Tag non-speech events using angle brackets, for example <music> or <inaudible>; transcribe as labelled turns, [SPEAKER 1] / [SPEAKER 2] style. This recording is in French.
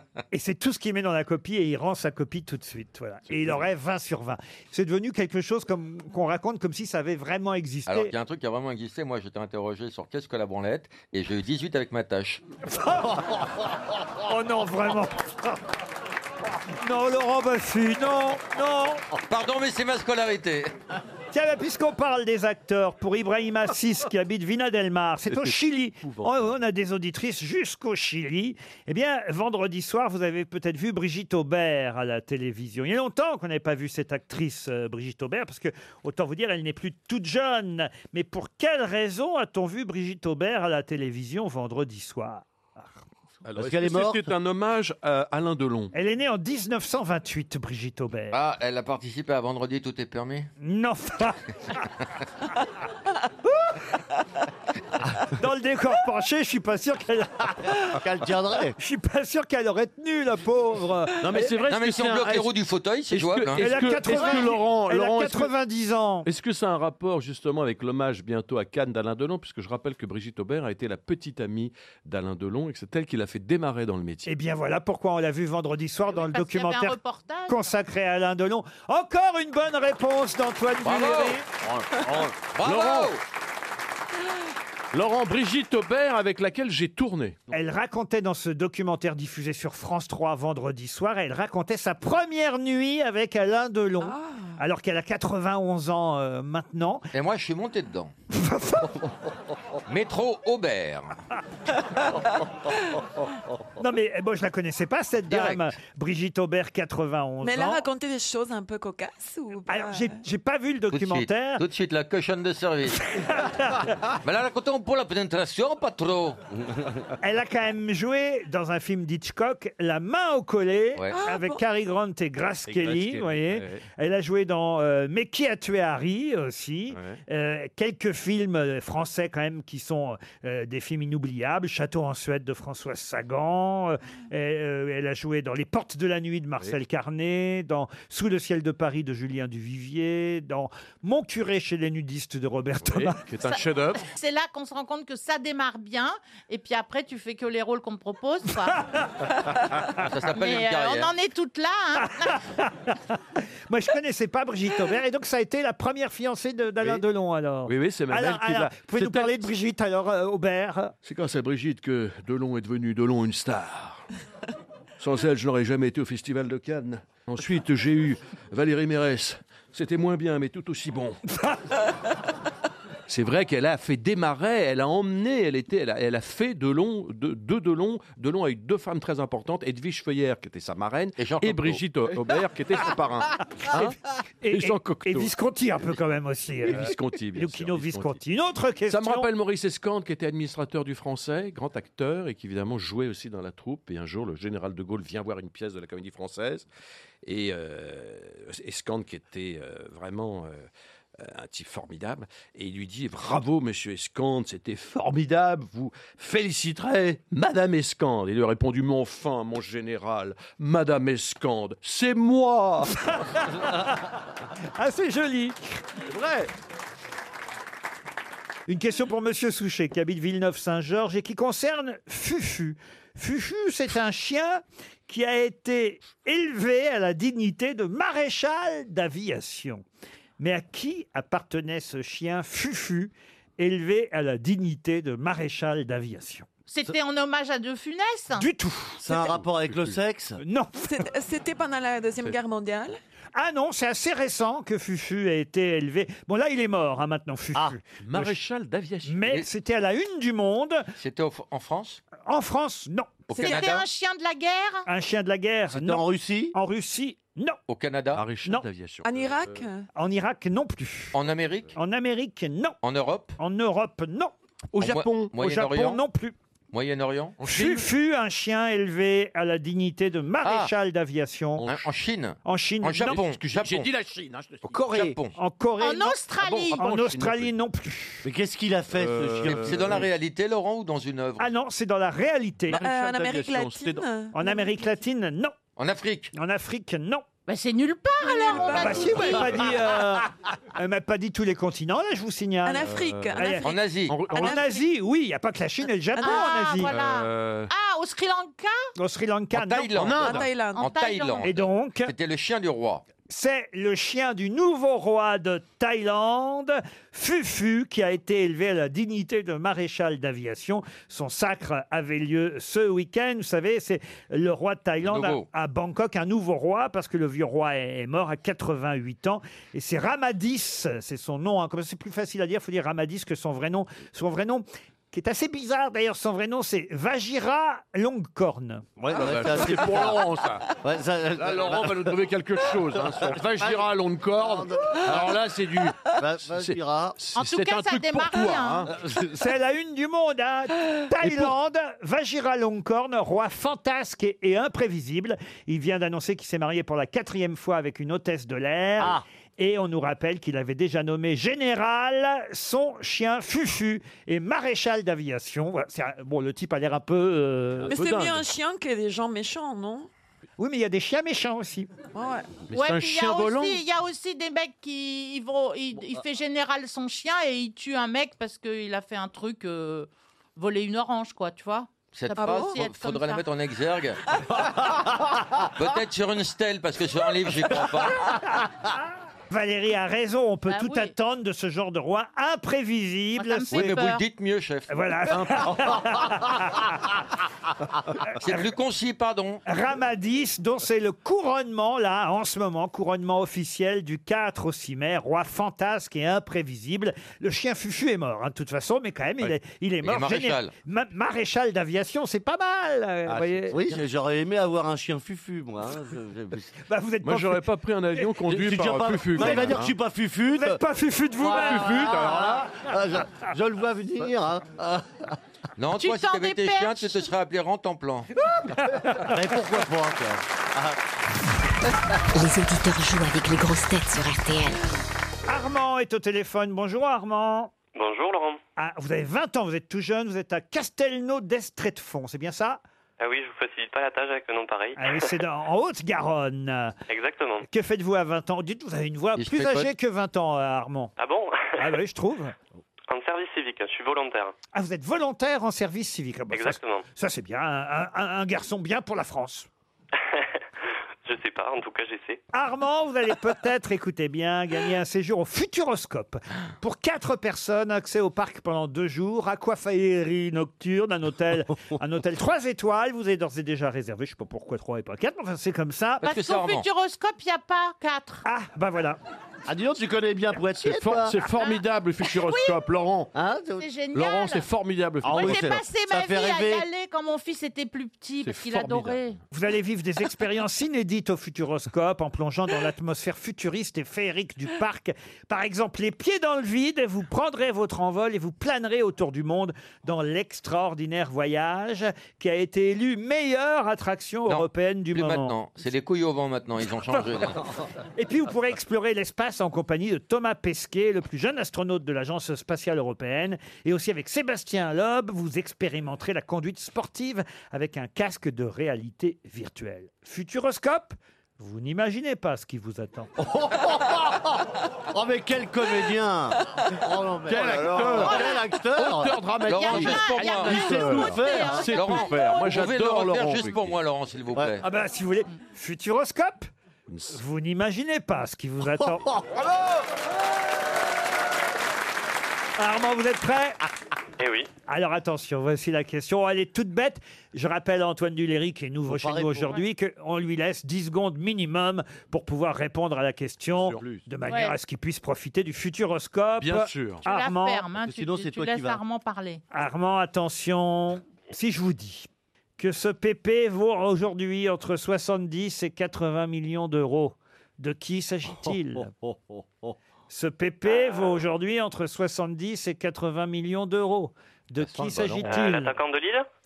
[SPEAKER 1] et c'est tout ce qu'il met dans la copie et il rend sa copie tout de suite. Voilà. Et il aurait 20 sur 20. C'est devenu quelque chose comme qu'on raconte comme si ça avait vraiment existé.
[SPEAKER 2] Alors qu'il y a un truc qui a vraiment existé. Moi, j'étais interrogé sur qu'est-ce que la branlette et j'ai eu 18 avec ma tâche.
[SPEAKER 1] <laughs> oh non, vraiment Non, Laurent Baffy, non, non
[SPEAKER 2] Pardon, mais c'est ma scolarité.
[SPEAKER 1] Tiens, bah, puisqu'on parle des acteurs, pour Ibrahim Assis qui habite Vina del Mar, c'est au
[SPEAKER 3] C'est
[SPEAKER 1] Chili. On,
[SPEAKER 3] épouvantable.
[SPEAKER 1] on a des auditrices jusqu'au Chili. Eh bien, vendredi soir, vous avez peut-être vu Brigitte Aubert à la télévision. Il y a longtemps qu'on n'avait pas vu cette actrice euh, Brigitte Aubert, parce que autant vous dire, elle n'est plus toute jeune. Mais pour quelle raison a-t-on vu Brigitte Aubert à la télévision vendredi soir
[SPEAKER 4] Alors,
[SPEAKER 1] Parce
[SPEAKER 4] est-ce
[SPEAKER 1] qu'elle est
[SPEAKER 4] que
[SPEAKER 1] morte.
[SPEAKER 4] C'était un hommage à Alain Delon.
[SPEAKER 1] Elle est née en 1928, Brigitte Aubert.
[SPEAKER 2] Ah, elle a participé à Vendredi, tout est permis
[SPEAKER 1] Non. <laughs> Dans le décor penché, je suis pas sûr qu'elle
[SPEAKER 5] Qu'elle tiendrait.
[SPEAKER 1] Je suis pas sûr qu'elle aurait tenu la pauvre.
[SPEAKER 4] Non, mais c'est vrai, est-ce que c'est un- est-ce- est-ce que- est-ce
[SPEAKER 1] Elle a
[SPEAKER 4] que- est-ce que
[SPEAKER 1] 80
[SPEAKER 4] Laurent-
[SPEAKER 1] elle a
[SPEAKER 4] Laurent, est-ce que-
[SPEAKER 1] 90 ans.
[SPEAKER 4] Est-ce que ça a un rapport justement avec l'hommage bientôt à Cannes d'Alain Delon Puisque je rappelle que Brigitte Aubert a été la petite amie d'Alain Delon et que c'est elle qui l'a fait démarrer dans le métier.
[SPEAKER 1] Eh bien voilà pourquoi on l'a vu vendredi soir dans le
[SPEAKER 6] Eh parce qu'il y avait un
[SPEAKER 1] documentaire
[SPEAKER 6] reportage.
[SPEAKER 1] consacré à Alain Delon. Encore une bonne réponse d'Antoine
[SPEAKER 4] Bravo.
[SPEAKER 1] Duléry.
[SPEAKER 4] Bravo. Laurent. Laurent, Brigitte Aubert avec laquelle j'ai tourné.
[SPEAKER 1] Elle racontait dans ce documentaire diffusé sur France 3 vendredi soir, elle racontait sa première nuit avec Alain Delon,
[SPEAKER 6] Ah.
[SPEAKER 1] alors qu'elle a 91 ans euh, maintenant.
[SPEAKER 2] Et moi, je suis monté
[SPEAKER 1] <laughs>
[SPEAKER 2] dedans. Métro Aubert.
[SPEAKER 1] Non mais euh, moi je la connaissais pas cette dame, Brigitte Aubert, 91
[SPEAKER 7] Mais elle a
[SPEAKER 1] ans.
[SPEAKER 7] raconté des choses un peu cocasses ou pas
[SPEAKER 1] Alors j'ai j'ai pas vu le documentaire.
[SPEAKER 2] Tout de suite, la cochonne de
[SPEAKER 1] <laughs>
[SPEAKER 2] service. Mais là, racontons pour la pénétration, pas trop.
[SPEAKER 1] Elle a quand même joué dans un film d'Hitchcock, La main au collet,
[SPEAKER 2] Ouais.
[SPEAKER 7] Ah,
[SPEAKER 1] avec
[SPEAKER 7] bon.
[SPEAKER 1] Cary Grant et Grace
[SPEAKER 4] Et Grace
[SPEAKER 1] Kelly.
[SPEAKER 4] Kelly,
[SPEAKER 1] vous voyez.
[SPEAKER 4] ouais.
[SPEAKER 1] Elle a joué dans euh, Mais qui a tué Harry aussi.
[SPEAKER 4] Ouais.
[SPEAKER 1] Euh, quelques films euh, français quand même qui sont euh, des films inoubliables. Château en Suède de François Sagan. Euh, et, euh, elle a joué dans Les Portes de la Nuit de Marcel
[SPEAKER 4] Oui.
[SPEAKER 1] Carnet, dans Sous le ciel de Paris de Julien Duvivier, dans Mon curé chez les nudistes de Robert Thomas.
[SPEAKER 4] Qui est un chef-d'œuvre.
[SPEAKER 6] <laughs> C'est là qu'on se rend compte que ça démarre bien, et puis après, tu fais que les rôles qu'on te propose. quoi.
[SPEAKER 2] <laughs> Ça s'appelle une
[SPEAKER 6] Mais euh, on
[SPEAKER 2] carrière.
[SPEAKER 6] en est toutes là. hein.
[SPEAKER 1] Moi, je connaissais pas Brigitte Aubert et donc ça a été la première fiancée de- d'Alain
[SPEAKER 4] Oui.
[SPEAKER 1] Delon alors.
[SPEAKER 4] Oui, oui, c'est même
[SPEAKER 1] Alors,
[SPEAKER 4] elle qui
[SPEAKER 1] alors,
[SPEAKER 4] l'a.
[SPEAKER 1] vous pouvez nous
[SPEAKER 4] C'est elle-
[SPEAKER 1] parler de Brigitte alors euh, Aubert
[SPEAKER 4] C'est grâce à Brigitte que Delon est devenu Delon
[SPEAKER 1] <laughs>
[SPEAKER 4] une star. Sans elle, je n'aurais jamais été au Festival de Cannes. Ensuite, j'ai eu Valérie Mérès. C'était moins bien, mais tout
[SPEAKER 1] <laughs>
[SPEAKER 4] aussi bon. C'est vrai qu'elle a fait démarrer, elle a emmené, elle était, elle a, elle a fait Delon, de, deux Delon. Delon a eu deux femmes très importantes, Edwige Feuillère, qui était sa marraine, et,
[SPEAKER 2] Jean Cocteau.
[SPEAKER 4] Brigitte Aubert, qui était son parrain. Hein
[SPEAKER 1] et,
[SPEAKER 4] Et Jean Cocteau.
[SPEAKER 1] et Visconti un peu quand même aussi.
[SPEAKER 4] Et
[SPEAKER 1] euh,
[SPEAKER 4] Visconti, bien
[SPEAKER 1] Lucchino
[SPEAKER 4] sûr,
[SPEAKER 1] Visconti. Une autre question.
[SPEAKER 4] Ça me rappelle Maurice Escande, qui était administrateur du français, grand acteur, et qui évidemment jouait aussi dans la troupe. Et un jour, le général de Gaulle vient voir une pièce de la comédie française. Et euh, Escande, qui était euh, vraiment. euh, un type formidable, et il lui dit Bravo, monsieur Escande, c'était formidable, vous féliciterez Madame Escande. Il lui a répondu Mon fin, mon général, Madame Escande, c'est moi
[SPEAKER 1] <laughs> Ah, c'est joli. vrai. Une question pour Monsieur Souchet qui habite Villeneuve-Saint-Georges et qui concerne Fufu. Fufu, c'est un chien qui a été élevé à la dignité de maréchal d'aviation. Mais à qui appartenait ce chien Fufu, élevé à la dignité de maréchal d'aviation
[SPEAKER 6] C'était en hommage à De Funès.
[SPEAKER 1] Du tout.
[SPEAKER 5] C'est un rapport avec le sexe
[SPEAKER 1] Non.
[SPEAKER 7] C'était- euh, C'était pendant la Deuxième Guerre mondiale
[SPEAKER 1] Ah non, c'est assez récent que Fufu a été élevé. Bon là, il est mort hein, maintenant, Fufu.
[SPEAKER 2] Ah,
[SPEAKER 4] Maréchal d'aviation.
[SPEAKER 1] Mais c'était à la une du monde.
[SPEAKER 2] C'était au- en France
[SPEAKER 1] En France, non.
[SPEAKER 6] C'était un chien de la guerre
[SPEAKER 1] Un chien de la guerre C'était en Russie En Russie, non.
[SPEAKER 2] Au Canada
[SPEAKER 4] Un
[SPEAKER 1] Non. Euh,
[SPEAKER 4] d'aviation.
[SPEAKER 7] En Irak
[SPEAKER 1] En Irak, non plus.
[SPEAKER 2] En Amérique
[SPEAKER 1] En Amérique, non.
[SPEAKER 2] En Europe
[SPEAKER 1] En Europe, non. Au
[SPEAKER 2] En Mo-
[SPEAKER 1] Japon Au
[SPEAKER 2] Moyen-Orient
[SPEAKER 1] Japon, non plus.
[SPEAKER 2] Moyen-Orient En
[SPEAKER 1] Fu
[SPEAKER 2] Chine
[SPEAKER 1] fut un chien élevé à la dignité de maréchal d'aviation.
[SPEAKER 2] Ah. En, en Chine
[SPEAKER 1] En Chine,
[SPEAKER 2] En
[SPEAKER 1] non.
[SPEAKER 2] Japon Japon.
[SPEAKER 4] Chine. hein,
[SPEAKER 2] Au Corée. Japon.
[SPEAKER 1] En Corée.
[SPEAKER 6] En
[SPEAKER 1] non.
[SPEAKER 6] Australie. Ah bon, ah bon,
[SPEAKER 1] en
[SPEAKER 6] Chine,
[SPEAKER 1] Australie non plus.
[SPEAKER 5] Mais qu'est-ce qu'il a fait,
[SPEAKER 2] Euh, C'est dans la réalité, Laurent, ou dans une œuvre
[SPEAKER 1] Ah non, c'est dans la réalité.
[SPEAKER 2] Bah, euh, en Amérique D'aviation, c'était dans- latine
[SPEAKER 1] En Amérique latine, non.
[SPEAKER 2] En Afrique
[SPEAKER 1] En Afrique, non.
[SPEAKER 6] Bah, c'est nulle part alors. on
[SPEAKER 1] Ah
[SPEAKER 6] va
[SPEAKER 1] bah
[SPEAKER 6] tout
[SPEAKER 1] si, vous m'avez
[SPEAKER 6] dire.
[SPEAKER 1] pas dit,
[SPEAKER 6] <laughs>
[SPEAKER 1] euh, elle m'a pas dit tous les continents, là, je vous signale. Euh,
[SPEAKER 6] En Afrique, en
[SPEAKER 1] allez.
[SPEAKER 6] Afrique. En
[SPEAKER 2] Asie.
[SPEAKER 1] En, en Asie, oui, il n'y a pas que la Chine et le Japon
[SPEAKER 6] Ah,
[SPEAKER 1] en Asie.
[SPEAKER 6] voilà. Ah, au Sri Lanka
[SPEAKER 1] Euh. Au Sri Lanka,
[SPEAKER 2] En
[SPEAKER 1] non.
[SPEAKER 2] Thaïlande. En Thaïlande. En Thaïlande.
[SPEAKER 1] Et donc
[SPEAKER 2] C'était le chien du roi.
[SPEAKER 1] C'est le chien du nouveau roi de Thaïlande, Fufu, qui a été élevé à la dignité de maréchal d'aviation. Son sacre avait lieu ce week-end. Vous savez, c'est le roi de Thaïlande
[SPEAKER 2] Nouveau.
[SPEAKER 1] à, à Bangkok, un nouveau roi, parce que le vieux roi est est mort à 88 ans. Et c'est Ramadis, c'est son nom. hein. Comme c'est plus facile à dire, il faut dire Ramadis que son vrai nom. Son vrai nom, qui est assez bizarre d'ailleurs, son vrai nom, c'est Vajira Longuecorne.
[SPEAKER 5] Ouais, bah,
[SPEAKER 4] bah,
[SPEAKER 5] ça,
[SPEAKER 4] ça, c'est pour Laurent, Ah, ça. bah, Là, <laughs> Laurent va nous trouver quelque chose. Hein, <laughs> sur Vajira à longue corde. Alors là, c'est du.
[SPEAKER 5] Vajira.
[SPEAKER 4] c'est-
[SPEAKER 6] En tout
[SPEAKER 4] c'est
[SPEAKER 6] cas,
[SPEAKER 4] un
[SPEAKER 6] ça
[SPEAKER 4] truc
[SPEAKER 6] démarre
[SPEAKER 4] pour toi, hein.
[SPEAKER 6] bien.
[SPEAKER 1] <laughs> C'est la une du monde, hein. Thaïlande, Vajira Longkorn, roi fantasque et, et imprévisible. Il vient d'annoncer qu'il s'est marié pour la quatrième fois avec une hôtesse de l'air.
[SPEAKER 4] Ah.
[SPEAKER 1] Et on nous rappelle qu'il avait déjà nommé général son chien Fufu et maréchal d'aviation. Voilà, c'est un- bon, le type a l'air un peu. euh,
[SPEAKER 7] Mais c'est mieux un chien que des gens méchants, non
[SPEAKER 1] Oui, mais il y a des chiens méchants aussi.
[SPEAKER 7] Ouais, ouais.
[SPEAKER 6] Ouais, puis il y a aussi- Il y a aussi des mecs qui ils vont, il, il fait général son chien et il tue un mec parce qu'il a fait un truc, euh, voler une orange, quoi, tu vois.
[SPEAKER 2] Cette
[SPEAKER 6] Ça peut
[SPEAKER 2] phrase,
[SPEAKER 6] aussi
[SPEAKER 2] fa-
[SPEAKER 6] être comme
[SPEAKER 2] faudrait la
[SPEAKER 6] ça.
[SPEAKER 2] mettre en exergue. Peut-être sur une stèle, parce que sur un livre, j'y crois pas.
[SPEAKER 1] Valérie a raison, on peut
[SPEAKER 6] Bah
[SPEAKER 1] tout
[SPEAKER 6] oui.
[SPEAKER 1] attendre de ce genre de roi imprévisible.
[SPEAKER 2] Oui, mais vous le dites mieux, chef.
[SPEAKER 1] Voilà.
[SPEAKER 6] <laughs>
[SPEAKER 1] <laughs>
[SPEAKER 2] C'est plus concis, pardon.
[SPEAKER 1] Ramadis, dont c'est le couronnement, là, en ce moment, couronnement officiel du 4 au 6 mai, roi fantasque et imprévisible. Le chien Fufu est mort, hein, de toute façon, mais quand même, il, est, il est
[SPEAKER 2] est
[SPEAKER 1] mort.
[SPEAKER 2] maréchal.
[SPEAKER 1] géné- ma- maréchal d'aviation, c'est pas mal. euh, vous voyez.
[SPEAKER 5] Oui, j'ai- j'aurais aimé avoir un chien fufu, moi. hein. Je- je-
[SPEAKER 1] Bah, vous êtes
[SPEAKER 4] Moi,
[SPEAKER 1] pas
[SPEAKER 4] j'aurais pas pris un avion
[SPEAKER 5] <laughs> Je
[SPEAKER 4] conduit
[SPEAKER 5] suis
[SPEAKER 4] par
[SPEAKER 5] toujours pas-
[SPEAKER 4] Fufu.
[SPEAKER 5] Non,
[SPEAKER 4] quand
[SPEAKER 5] il va
[SPEAKER 4] même,
[SPEAKER 5] dire que je
[SPEAKER 4] hein.
[SPEAKER 5] suis pas fufu.
[SPEAKER 1] Vous n'êtes pas Fufu de
[SPEAKER 5] Ah,
[SPEAKER 1] vous-même.
[SPEAKER 5] fufu,
[SPEAKER 2] bah
[SPEAKER 5] alors là, ah, je, je le vois venir. hein. Ah.
[SPEAKER 2] <laughs> Non,
[SPEAKER 6] Tu
[SPEAKER 2] toi, si
[SPEAKER 6] t'en
[SPEAKER 2] t'avais été
[SPEAKER 6] dépêches.
[SPEAKER 2] chien, tu te serais appelé Rentemplan. Ah,
[SPEAKER 5] Mais pourquoi pas quoi.
[SPEAKER 8] <laughs> Les auditeurs jouent avec les grosses têtes sur RTL.
[SPEAKER 1] Armand est au téléphone. Bonjour, Armand.
[SPEAKER 3] Bonjour Laurent.
[SPEAKER 1] Ah, vous avez 20 ans, vous êtes tout jeune, vous êtes à Castelnau d'Estret de Fond, c'est bien ça
[SPEAKER 3] Ah oui, je vous facilite pas la tâche avec un nom pareil.
[SPEAKER 1] Ah oui, c'est dans- en Haute-Garonne.
[SPEAKER 3] Exactement.
[SPEAKER 1] Que faites-vous à 20 ans Dites, vous avez une voix
[SPEAKER 2] Il se
[SPEAKER 1] plus
[SPEAKER 2] fait
[SPEAKER 1] âgée que 20 ans, euh, Armand.
[SPEAKER 3] Ah bon
[SPEAKER 1] Ah oui, je trouve.
[SPEAKER 3] En service civique, je suis volontaire. <laughs>
[SPEAKER 1] Ah, vous êtes volontaire en service civique. Ah bah, ça,
[SPEAKER 3] Exactement.
[SPEAKER 1] c'est- Ça, c'est bien. Un, un- un garçon bien pour la France.
[SPEAKER 3] Je sais pas, en tout cas j'essaie.
[SPEAKER 1] Armand, vous allez peut-être, <laughs> écoutez bien, gagner un séjour au Futuroscope. Pour quatre personnes, accès au parc pendant deux jours, aquafaillerie nocturne, un hôtel, un hôtel trois étoiles. Vous avez d'ores et déjà réservé, je sais pas pourquoi trois et pas quatre, mais enfin, c'est comme ça.
[SPEAKER 2] Parce que
[SPEAKER 6] Parce
[SPEAKER 2] ça
[SPEAKER 6] qu'au
[SPEAKER 2] remonte.
[SPEAKER 6] futuroscope, il n'y a pas quatre.
[SPEAKER 1] Ah, bah voilà.
[SPEAKER 5] Ah, dis donc, tu connais bien Poitiers.
[SPEAKER 4] C'est for-
[SPEAKER 5] toi.
[SPEAKER 4] c'est formidable, le futuroscope, Laurent.
[SPEAKER 5] Hein, t'es-
[SPEAKER 6] Ah. C'est génial.
[SPEAKER 4] Laurent, c'est formidable. le
[SPEAKER 5] Ah
[SPEAKER 6] Moi,
[SPEAKER 5] oui,
[SPEAKER 4] futuroscope.
[SPEAKER 6] j'ai
[SPEAKER 5] c'est-
[SPEAKER 6] passé
[SPEAKER 5] ça
[SPEAKER 6] ma vie
[SPEAKER 5] fait rêver.
[SPEAKER 6] à y aller quand mon fils était plus petit parce qu'il
[SPEAKER 4] formidable.
[SPEAKER 6] adorait.
[SPEAKER 1] Vous allez vivre
[SPEAKER 6] <laughs>
[SPEAKER 1] des expériences inédites au Futuroscope en plongeant dans l'atmosphère futuriste et féerique du parc. Par exemple, les pieds dans le vide, vous prendrez votre envol et vous planerez autour du monde dans l'extraordinaire voyage qui a été élu meilleure attraction
[SPEAKER 2] Non,
[SPEAKER 1] européenne du
[SPEAKER 2] Plus
[SPEAKER 1] moment.
[SPEAKER 2] maintenant. C'est les couilles au vent maintenant, ils ont changé.
[SPEAKER 1] Et puis vous pourrez explorer l'espace en compagnie de Thomas Pesquet, le plus jeune astronaute de l'Agence spatiale européenne. Et aussi avec Sébastien Loeb, vous expérimenterez la conduite sportive avec un casque de réalité virtuelle. Futuroscope vous n'imaginez pas ce qui vous attend.
[SPEAKER 5] Oh, mais quel comédien Oh, non, mais-
[SPEAKER 4] Quel
[SPEAKER 5] Oh là là.
[SPEAKER 4] acteur.
[SPEAKER 5] Quel acteur
[SPEAKER 4] Auteur
[SPEAKER 2] Laurent,
[SPEAKER 4] dramatique.
[SPEAKER 2] juste pour
[SPEAKER 6] Il y a
[SPEAKER 2] moi.
[SPEAKER 6] pas
[SPEAKER 5] Il sait
[SPEAKER 6] de
[SPEAKER 5] tout
[SPEAKER 6] nouveauté,
[SPEAKER 5] faire,
[SPEAKER 6] hein.
[SPEAKER 4] C'est
[SPEAKER 2] Laurent,
[SPEAKER 4] tout faire. Moi,
[SPEAKER 2] Vous pouvez le
[SPEAKER 4] j'adore
[SPEAKER 2] refaire
[SPEAKER 4] Laurent.
[SPEAKER 2] juste pour moi, Laurent, s'il vous plaît.
[SPEAKER 1] Ah ben, si vous voulez, Futuroscope, vous n'imaginez pas ce qui vous attend. Ah, Armand, vous êtes prêts
[SPEAKER 3] Eh oui.
[SPEAKER 1] Alors attention, voici la question. Elle est toute bête. Je rappelle à Antoine Duléry, qui est nouveau
[SPEAKER 5] Faut
[SPEAKER 1] chez
[SPEAKER 5] pas
[SPEAKER 1] nous
[SPEAKER 5] répondre.
[SPEAKER 1] aujourd'hui, qu'on lui laisse 10 secondes minimum pour pouvoir répondre à la question,
[SPEAKER 4] Sur lui.
[SPEAKER 1] de manière
[SPEAKER 6] Ouais.
[SPEAKER 1] à ce qu'il puisse profiter du futuroscope.
[SPEAKER 4] Bien sûr.
[SPEAKER 6] Tu
[SPEAKER 1] Armand,
[SPEAKER 6] la fermes, hein,
[SPEAKER 5] parce que
[SPEAKER 6] tu,
[SPEAKER 5] sinon,
[SPEAKER 6] tu-
[SPEAKER 5] c'est
[SPEAKER 6] tu
[SPEAKER 5] toi qui
[SPEAKER 6] laisses
[SPEAKER 5] vas.
[SPEAKER 6] Armand parler.
[SPEAKER 1] Armand, attention. Si je vous dis que ce PP vaut aujourd'hui entre 70 et 80 millions d'euros. De qui s'agit-il Ce PP vaut aujourd'hui entre 70 et 80 millions d'euros. De qui
[SPEAKER 3] Euh,
[SPEAKER 1] s'agit-il
[SPEAKER 3] L'attaquant de Lille